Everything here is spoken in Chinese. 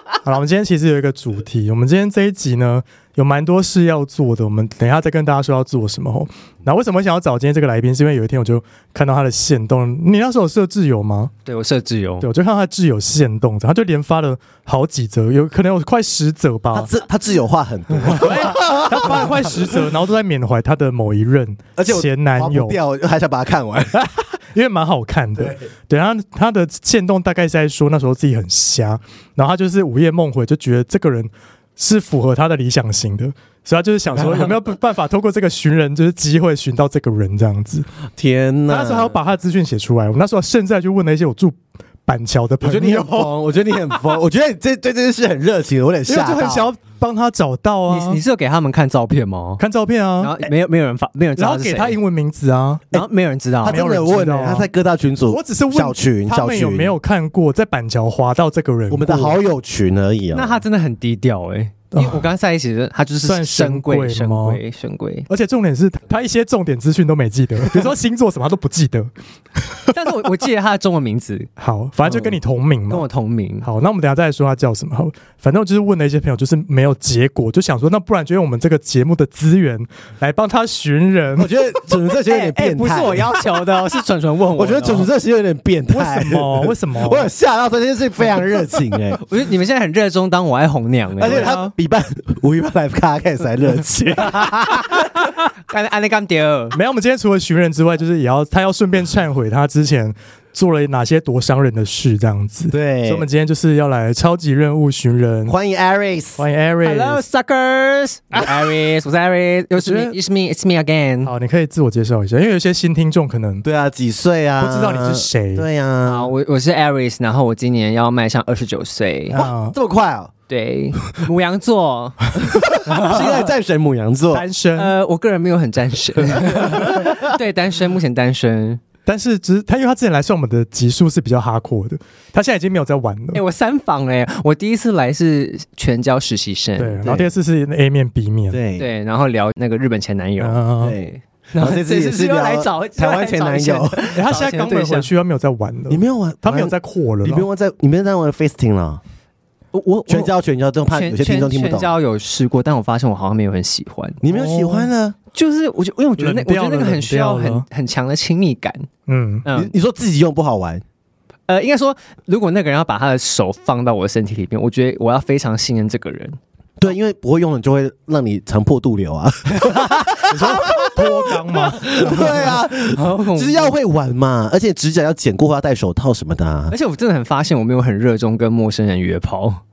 好了，我们今天其实有一个主题，我们今天这一集呢有蛮多事要做的，我们等一下再跟大家说要做什么吼。那为什么想要找今天这个来宾？是因为有一天我就看到他的线动，你那时候有设置有吗？对我设置哦有对，，我就看到他挚友线动，他就连发了好几则，有可能有快十则吧。 他自他自由话很多，他发了快十则，然后都在缅怀他的某一任而且我前男划不友，掉，我还想把它看完。因为蛮好看的。对，然后他的线动大概是在说那时候自己很瞎，然后他就是午夜梦回，就觉得这个人是符合他的理想型的，所以他就是想说有没有办法透过这个寻人就是机会寻到这个人这样子。天他哪！那时候还要把他的资讯写出来，我那时候甚至还去问了一些我住板桥的我朋觉得你很友。疯，我觉得你很疯，我觉得你这对这件事很热情，我有点因为吓就很想到。要帮他找到啊，你你是有给他们看照片吗？看照片然啊，后没有没有人发，没有人知然道后是给谁，他英文名字啊。然后没有人知道他。真的有问没有人知道欸，啊他在各大群组，我只是问小群他小们群有没有看过在板桥滑到这个人过，我们的好友群而已啊。那他真的很低调哎，因为我跟他在一起的，他就是算神深贵贵深吗。贵深贵而且重点是他一些重点资讯都没 记得，比如说星座什么他都不记得。但是我我记得他的中文名 字好，反正就跟你同名嘛。嗯跟我同名，好，那我们等一下再来说他叫什么。好，反正我就是问了一些朋友，就是没有结果，就想说那不然就用我们这个节目的资源来帮他寻人。我觉得准这些有点哎变态，不是我要求 的哦，是蠢蠢问我的哦。我觉得准这些有点变 为态。什 么？为什么？我有吓到，这件事非常热情 哎。我觉得你们现在很热衷当我爱红娘哎，而且他比办五一半 live podcast 还热情，安安利干爹尔，没有，我们今天除了寻人之外，就是也要他要顺便忏悔他之前做了哪些多伤人的事，这样子。所 对以我们今天就是要来超级任务寻人，欢迎 Aris，欢迎 Eric。 Hello suckers, Iris，我是 Iris，又是 me, it's me, it's me again。好，你可以自我介绍一下，因为有一些新听众可能对啊，几岁啊？不知道你是谁对啊好，，我我是 Iris，然后我今年要迈向二十九岁，啊这么快 哦！ 对，母羊座，现在战神母 羊座，单身，呃，我个人没有很 单身，对，单身，目前单嗯身。但是只是他，因为他之前来算我们的集数是比较哈阔的，他现在已经没有在玩了哎、。我三访哎、我第一次来是全教实习生，对，然后第二次是 A 面 B 面，对，对，然后聊那个日本前男友，嗯，哎对，然后这次也是又聊来找台湾前男友，他现在刚回回去，他没有在玩了你，没有玩，他没有在扩了玩，啦，你没有在，你没有在玩 fasting 了，我我全。交全交，都我怕有些听众听不全懂。交有试过，但我发现我好像没有很喜欢。你没有喜欢呢？啊就是我觉得，因为我觉得那冷我觉掉得那个了很冷需掉要了很很强的亲密感。嗯，你嗯，你说自己用不好玩，呃，应该说，如果那个人要把他的手放到我的身体里面，我觉得我要非常信任这个人。对，因为不会用的就会让你肠破肚流啊。你说脱肛吗？对啊，就就是要，会玩嘛，而且指甲要剪过，要戴手套什么的啊、 而且我真的很发现我没有很热衷跟陌生人约炮，